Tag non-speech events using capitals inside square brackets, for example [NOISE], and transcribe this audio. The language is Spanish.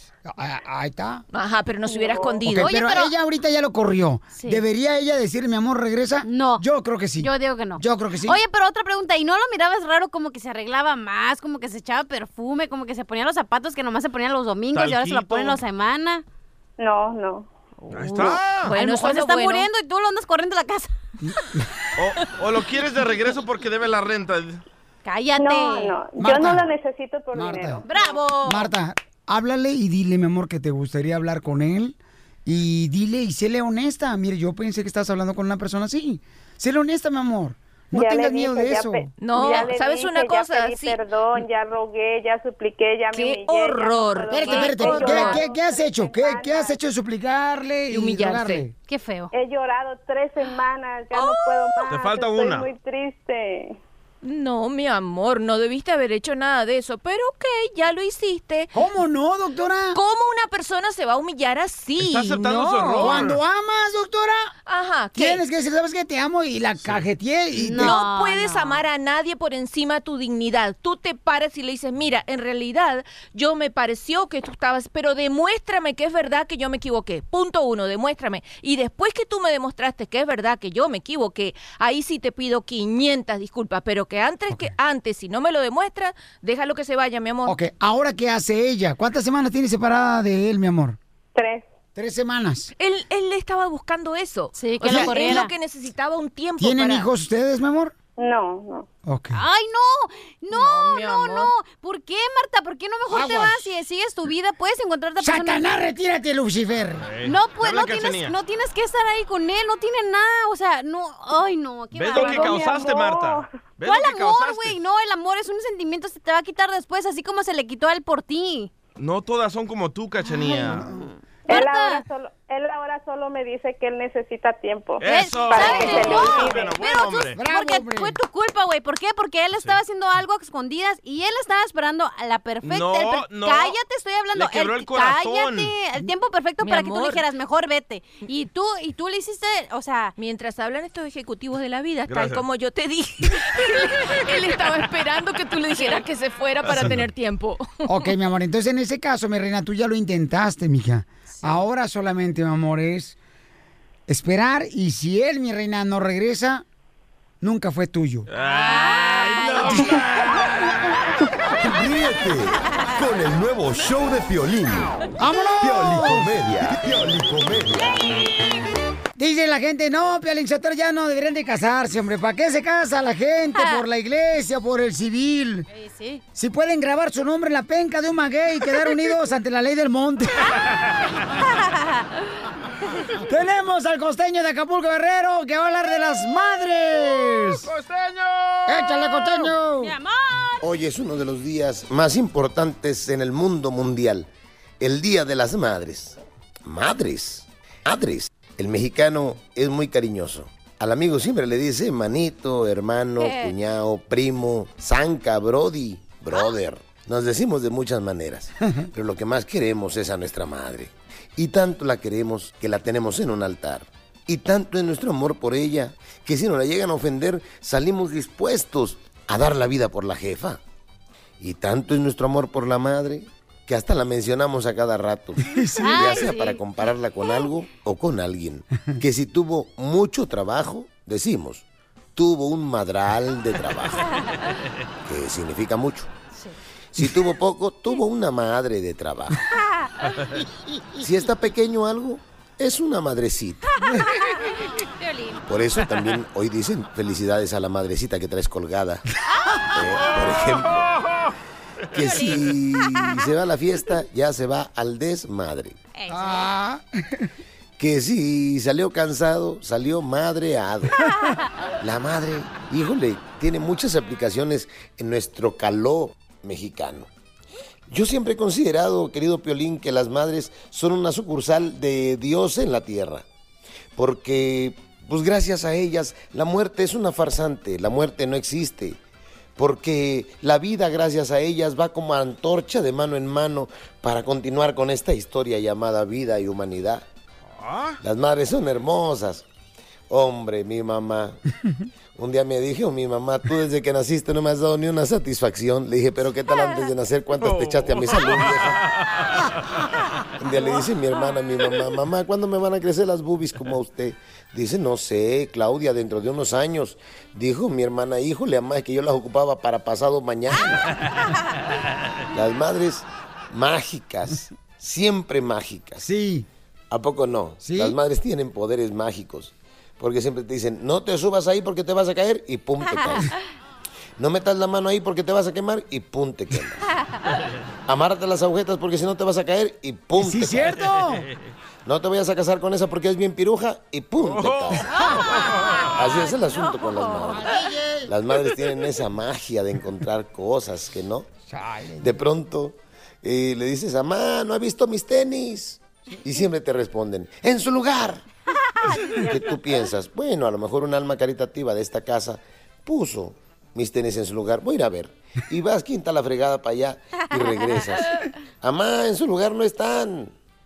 Ahí está. Ajá, pero no se hubiera escondido. Ok, Oye, pero, pero- ella ahorita ya lo corrió. Sí. ¿Debería ella decir, mi amor, regresa? No. Yo creo que sí. Yo digo que no. Yo creo que sí. Oye, pero otra pregunta, ¿y no lo mirabas raro como que se arreglaba más, como que se echaba perfume, como que se ponía los zapatos que nomás se ponían los domingos y ahora se lo Talquito. ponen la semana? No, no. Ahí está. a lo Bueno, mejor se eso es está bueno. muriendo y tú lo andas corriendo a la casa. [LAUGHS] O, o lo quieres de regreso porque debe la renta. Cállate. No, no, yo no lo necesito por dinero. ¡Bravo! Marta, háblale y dile, mi amor, que te gustaría hablar con él. Y dile y séle honesta. Mire, yo pensé que estabas hablando con una persona así. Séle honesta, mi amor. No Ya le tengas miedo dije, de ya eso. pe- ya le dije, Ya pedí perdón, ya rogué, ya supliqué, ya me humillé, ya no puedo Espérate, más, espérate. he llorado. ¿Qué, qué- qué has hecho? ¿Qué, qué has hecho de suplicarle y, humillarle? Qué feo. He llorado tres semanas, ya no puedo más. Te falta estoy una. muy triste. No, mi amor, no debiste haber hecho nada de eso, pero ok, ya lo hiciste. ¿Cómo no, doctora? ¿Cómo una persona se va a humillar así? Está aceptando No. su error. Cuando amas, doctora, Ajá, ¿qué? tienes que decir, ¿sabes qué? Te amo y la cajeteé y te- No, puedes amar a nadie por encima de tu dignidad. Tú te paras y le dices, mira, en realidad yo me pareció que tú estabas, pero demuéstrame que es verdad que yo me equivoqué. Punto uno, demuéstrame. Y después que tú me demostraste que es verdad que yo me equivoqué, ahí sí te pido 500 disculpas, pero que antes, que antes si no me lo demuestras, déjalo que se vaya, mi amor. Ok, ahora qué hace ella? ¿Cuántas semanas tiene separada de él, mi amor? Tres. Tres semanas. Él, él estaba buscando eso. Sí, que lo es corriera. lo que necesitaba un tiempo. ¿Tienen para- hijos ustedes, mi amor? No, no. Ok. ¡Ay, no! ¡No, no, no! amor. ¿Por qué, Marta? ¿Por qué no mejor te Aguas. vas y sigues tu vida? Puedes encontrarte a Satanás, retírate, Lucifer. Eh, No, pues, no Habla tienes, Cachanilla. no tienes que estar ahí con él, no tiene nada, o sea, no, ay, no, qué ¿Ves lo que bárbaro. causaste, Marta? ¿Ves ¿Cuál lo que amor, causaste? güey? No, el amor es un sentimiento que se te va a quitar después, así como se le quitó a él por ti. No todas son como tú, Cachanía. Él ahora, solo, él ahora solo me dice que él necesita tiempo. Eso. Para que se le olvide. Bueno, buen hombre. Porque fue tu culpa, güey. ¿Por qué? Porque él estaba haciendo algo a escondidas y él estaba esperando a la perfecta. No, el per- no. Cállate, estoy hablando. Le quebró el corazón. cállate, el tiempo perfecto Mi para que tú le amor. dijeras, mejor vete. Y tú, y tú le [LAUGHS] hiciste, o sea. Mientras hablan estos ejecutivos de la vida, tal Gracias. como yo te dije. [LAUGHS] Él estaba esperando que tú le dijeras que se fuera para tener tiempo. Ok, mi amor, entonces en ese caso, mi reina, tú ya lo intentaste, mija. Ahora solamente, mi amor, es esperar y si él, mi reina, no regresa, nunca fue tuyo. Ríete con el nuevo show de Piolín. ¡Vámonos! Piolicomedia. Piolicomedia. Dice la gente, no, Piolín Sotelo, ya no deberían de casarse, hombre. ¿Para qué se casa [LAUGHS] la gente? ¿Por la iglesia? ¿Por el civil? sí. Si pueden grabar su nombre en la penca de un maguey y quedar unidos ante la ley del monte. Tenemos al costeño de Acapulco Guerrero que va a hablar de las madres. ¡Costeño! ¡Échale, costeño! Mi amor. Hoy es uno de los días más importantes en el mundo mundial, el Día de las Madres. Madres, madres. El mexicano es muy cariñoso. Al amigo siempre le dice manito, hermano, Eh. cuñado, primo, zanca, brody, brother. Nos decimos de muchas maneras, pero lo que más queremos es a nuestra madre. Y tanto la queremos que la tenemos en un altar. Y tanto es nuestro amor por ella que si nos la llegan a ofender, salimos dispuestos a dar la vida por la jefa. Y tanto es nuestro amor por la madre que hasta la mencionamos a cada rato, ya Ay, sea [LAUGHS] sí. para compararla con algo o con alguien. Que si tuvo mucho trabajo, decimos, tuvo un madral [LAUGHS] de trabajo, que significa mucho. Si tuvo poco, tuvo una madre de trabajo. Si está pequeño algo, es una madrecita. Piolín. Por eso también hoy dicen felicidades a la madrecita que traes colgada. Eh, por ejemplo, que si se va a la fiesta, ya se va al desmadre. Que si salió cansado, salió madreado. La madre, híjole, tiene muchas aplicaciones en nuestro caló mexicano. Yo siempre he considerado, querido Piolín, que las madres son una sucursal de Dios en la tierra. Porque, pues gracias a ellas, la muerte es una farsante, la muerte no existe. Porque la vida, gracias a ellas, va como antorcha de mano en mano para continuar con esta historia llamada vida y humanidad. Las madres son hermosas. Hombre, mi mamá. Un día me dijo mi mamá, tú desde que naciste no me has dado ni una satisfacción. Le dije, pero ¿qué tal antes de nacer? ¿Cuántas te echaste a mi salud? Un día le dice mi hermana a mi mamá, mamá, ¿cuándo me van a crecer las boobies como a usted? Dice, no sé, Claudia, dentro de unos años. Dijo mi hermana, híjole, mamá, es que yo las ocupaba para pasado mañana. Las madres mágicas, siempre mágicas. Sí. ¿A poco no? Las madres tienen poderes mágicos. Porque siempre te dicen, no te subas ahí porque te vas a caer y pum, te [LAUGHS] caes. No metas la mano ahí porque te vas a quemar y pum, te quemas. Amárrate las agujetas porque si no te vas a caer y pum, Sí, te caes. cierto. No te vayas a casar con esa porque es bien piruja y pum, te Oh. caes. Así es el asunto con las madres. [LAUGHS] Las madres tienen esa magia de encontrar cosas que no. De pronto eh, le dices, mamá, no he visto mis tenis. Y siempre te responden, en su lugar. Que tú piensas, bueno, a lo mejor un alma caritativa de esta casa puso mis tenis en su lugar, voy a ir a ver. Y vas quinta la fregada para allá y regresas. Mamá, en su lugar no están.